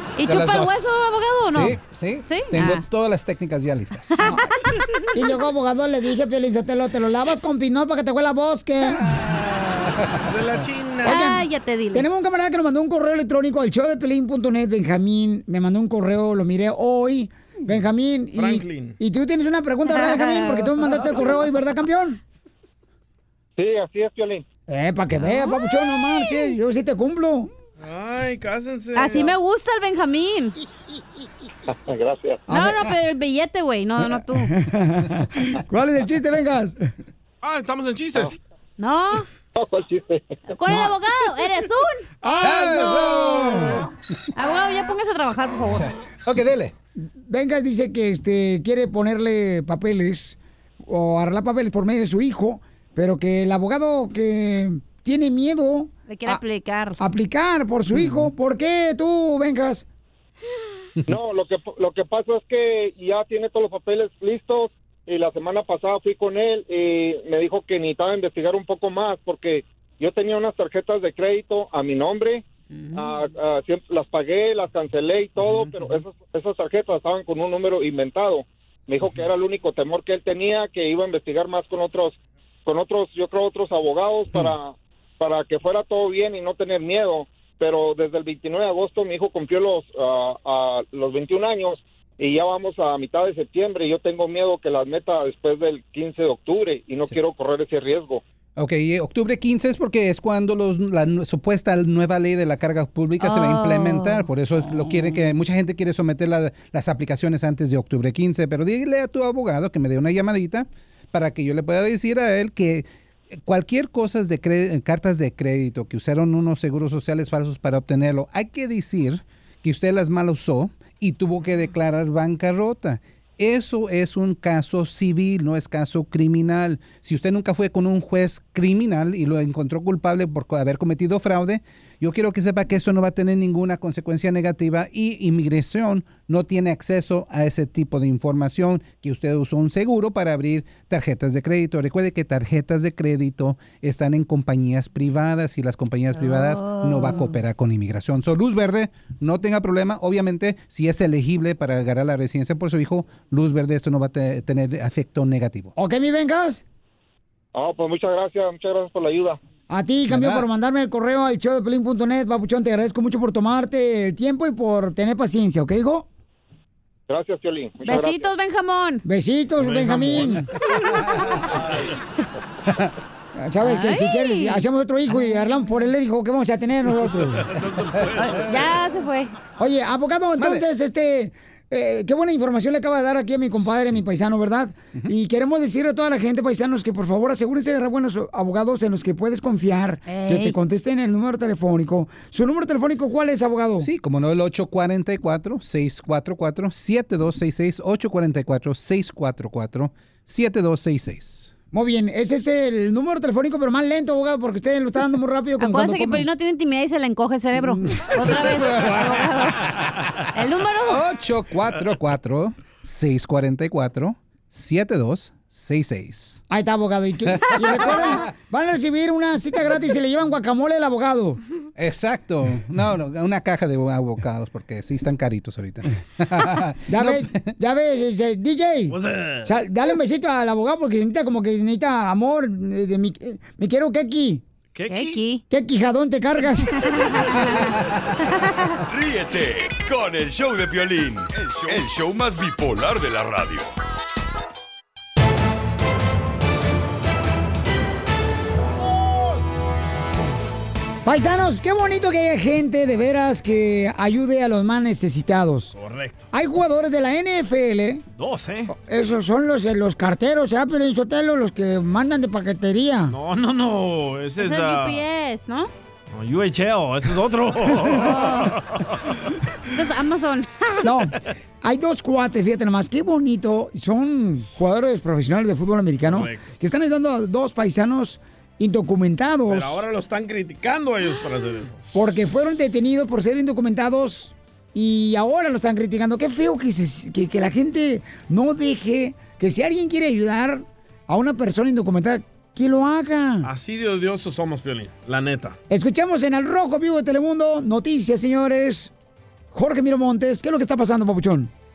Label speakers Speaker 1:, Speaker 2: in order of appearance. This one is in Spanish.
Speaker 1: ¿Y
Speaker 2: De
Speaker 1: chupa
Speaker 2: las
Speaker 1: el
Speaker 2: dos.
Speaker 1: hueso, abogado, o no?
Speaker 2: Sí, sí.
Speaker 1: ¿Sí?
Speaker 2: Tengo
Speaker 1: Ah.
Speaker 2: todas las técnicas ya listas.
Speaker 3: Y yo como abogado le dije, Piolizotelo, te lo lavas con pinol para que te huela a bosque.
Speaker 4: De la China.
Speaker 3: Oigan, Tenemos un camarada que nos mandó un correo electrónico al show de Benjamín. Me mandó un correo, lo miré hoy. Benjamín. y-
Speaker 5: Franklin.
Speaker 3: Y, tú tienes una pregunta, ¿verdad, Benjamín? Porque tú me mandaste el correo hoy, ¿verdad, campeón?
Speaker 6: Sí, así es, Piolín.
Speaker 3: Eh, para que veas, papuchón, no marches. Yo sí te cumplo.
Speaker 4: Ay, cásense.
Speaker 1: Así me gusta el Benjamín.
Speaker 6: Gracias.
Speaker 1: No, no, pero el billete, güey. No, no tú.
Speaker 3: ¿Cuál es el chiste, Vengas?
Speaker 4: Ah, estamos en chistes.
Speaker 1: No. Con el
Speaker 4: No.
Speaker 1: abogado, eres un.
Speaker 3: ¡Ah,
Speaker 1: Abogado, ya póngase a trabajar, por favor.
Speaker 3: Ok, dele. Vengas dice que este quiere ponerle papeles o arreglar papeles por medio de su hijo, pero que el abogado que tiene miedo
Speaker 1: Le quiere
Speaker 3: a-
Speaker 1: aplicar.
Speaker 3: aplicar por su hijo. ¿Por qué tú, Vengas?
Speaker 6: No, lo que, lo que pasa es que ya tiene todos los papeles listos y la semana pasada fui con él y me dijo que necesitaba investigar un poco más porque yo tenía unas tarjetas de crédito a mi nombre, ah, ah, siempre las pagué, las cancelé y todo, pero esas, esas tarjetas estaban con un número inventado. Me dijo que era el único temor que él tenía, que iba a investigar más con otros, con otros, yo creo otros abogados para para que fuera todo bien y no tener miedo. Pero desde el 29 de agosto mi hijo cumplió los, ah, ah, los 21 años y ya vamos a mitad de septiembre. y Yo tengo miedo que las meta después del 15 de octubre y no quiero correr ese riesgo.
Speaker 2: Ok, y octubre 15 es porque es cuando los- la nu- supuesta nueva ley de la carga pública se va a
Speaker 5: Oh.
Speaker 2: implementar. Por eso es lo quiere
Speaker 1: Oh.
Speaker 2: que mucha gente quiere someter la- las aplicaciones antes de octubre 15. Pero dile a tu abogado que me dé una llamadita para que yo le pueda decir a él que cualquier cosa de cre- eh, cartas de crédito que usaron unos seguros sociales falsos para obtenerlo, hay que decir que usted las mal usó y tuvo que declarar bancarrota. Eso es un caso civil, no es caso criminal. Si usted nunca fue con un juez criminal y lo encontró culpable por co- haber cometido fraude, yo quiero que sepa que eso no va a tener ninguna consecuencia negativa y inmigración no tiene acceso a ese tipo de información que usted usó un seguro para abrir tarjetas de crédito. Recuerde que tarjetas de crédito están en compañías privadas y las compañías privadas no va a cooperar con inmigración. So, luz verde, no tenga problema. Obviamente, si es elegible para agarrar la residencia por su hijo, luz verde, esto no va a te- tener efecto negativo.
Speaker 3: ¿Ok, mi Vengas?
Speaker 6: Ah, pues muchas gracias, muchas gracias por la ayuda.
Speaker 3: A ti, campeón,
Speaker 6: ¿Verdad?
Speaker 3: por mandarme el correo al showdeplin.net. Papuchón, te agradezco mucho por tomarte el tiempo y por tener paciencia, ¿ok, hijo?
Speaker 6: Gracias, Piolín. Muchas gracias.
Speaker 1: Besitos, Benjamón.
Speaker 3: Besitos, Benjamín. Sabes que si
Speaker 1: Ay.
Speaker 3: quieres, hacemos otro hijo y hablamos por él, le dijo, ¿qué vamos a tener nosotros?
Speaker 1: ya se fue.
Speaker 3: Oye, abogado, entonces, este, eh, qué buena información le acaba de dar aquí a mi compadre, a mi paisano, ¿verdad? Y queremos decirle a toda la gente, paisanos, que por favor asegúrense de agarrar buenos abogados en los que puedes confiar, que
Speaker 2: Ey.
Speaker 3: te contesten el número telefónico. ¿Su número telefónico cuál es, abogado?
Speaker 2: Sí, como no, el 844-644-7266, 844-644-7266.
Speaker 3: Muy bien, ese es el número telefónico, pero más lento, abogado, porque usted lo está dando muy rápido. con
Speaker 1: Acuérdense
Speaker 3: cuanto
Speaker 1: que
Speaker 3: come. Mm,
Speaker 1: Pelín no tiene intimidad y se le encoge el cerebro. Otra vez. El número.
Speaker 2: 844-644-7266.
Speaker 3: Ahí está, abogado. Y, que- y recuerden, van a recibir una cita gratis y le llevan guacamole al abogado.
Speaker 2: Exacto. No, no, una caja de abocados porque sí están caritos ahorita.
Speaker 3: Ya ves, ya ves, eh, eh, DJ.
Speaker 2: What's up?
Speaker 3: Sal- dale un besito al abogado porque necesita como que necesita amor. eh, de mi, eh, me quiero Keki.
Speaker 1: Keki.
Speaker 3: ¿Qué quijadón te cargas?
Speaker 7: Ríete con el show de Piolín, el show, el show más bipolar de la radio.
Speaker 3: Paisanos, qué bonito que haya gente de veras que ayude a los más necesitados.
Speaker 4: Correcto.
Speaker 3: Hay jugadores de la NFL.
Speaker 4: Dos, ¿eh?
Speaker 3: Esos son los, eh, los carteros, ¿ah? Pero en Sotelo, los que mandan de paquetería.
Speaker 4: No, no, no. Ese es.
Speaker 1: Es el
Speaker 4: ah,
Speaker 1: UPS, ¿no?
Speaker 4: no, UHL, ese es otro.
Speaker 1: Ese es Amazon.
Speaker 3: No, hay dos cuates, fíjate nomás, qué bonito. Son jugadores profesionales de fútbol americano
Speaker 1: Correcto.
Speaker 3: que están ayudando a dos paisanos indocumentados
Speaker 4: Pero ahora lo están criticando a ellos para hacer eso.
Speaker 3: porque fueron detenidos por ser indocumentados y ahora lo están criticando. Qué feo que, se- que- que la gente no deje que si alguien quiere ayudar a una persona indocumentada, que lo haga.
Speaker 4: Así de odiosos somos, Piolín, la neta.
Speaker 3: Escuchamos en el Rojo Vivo de Telemundo noticias, señores. Jorge Miro Montes, ¿qué es lo que está pasando, papuchón?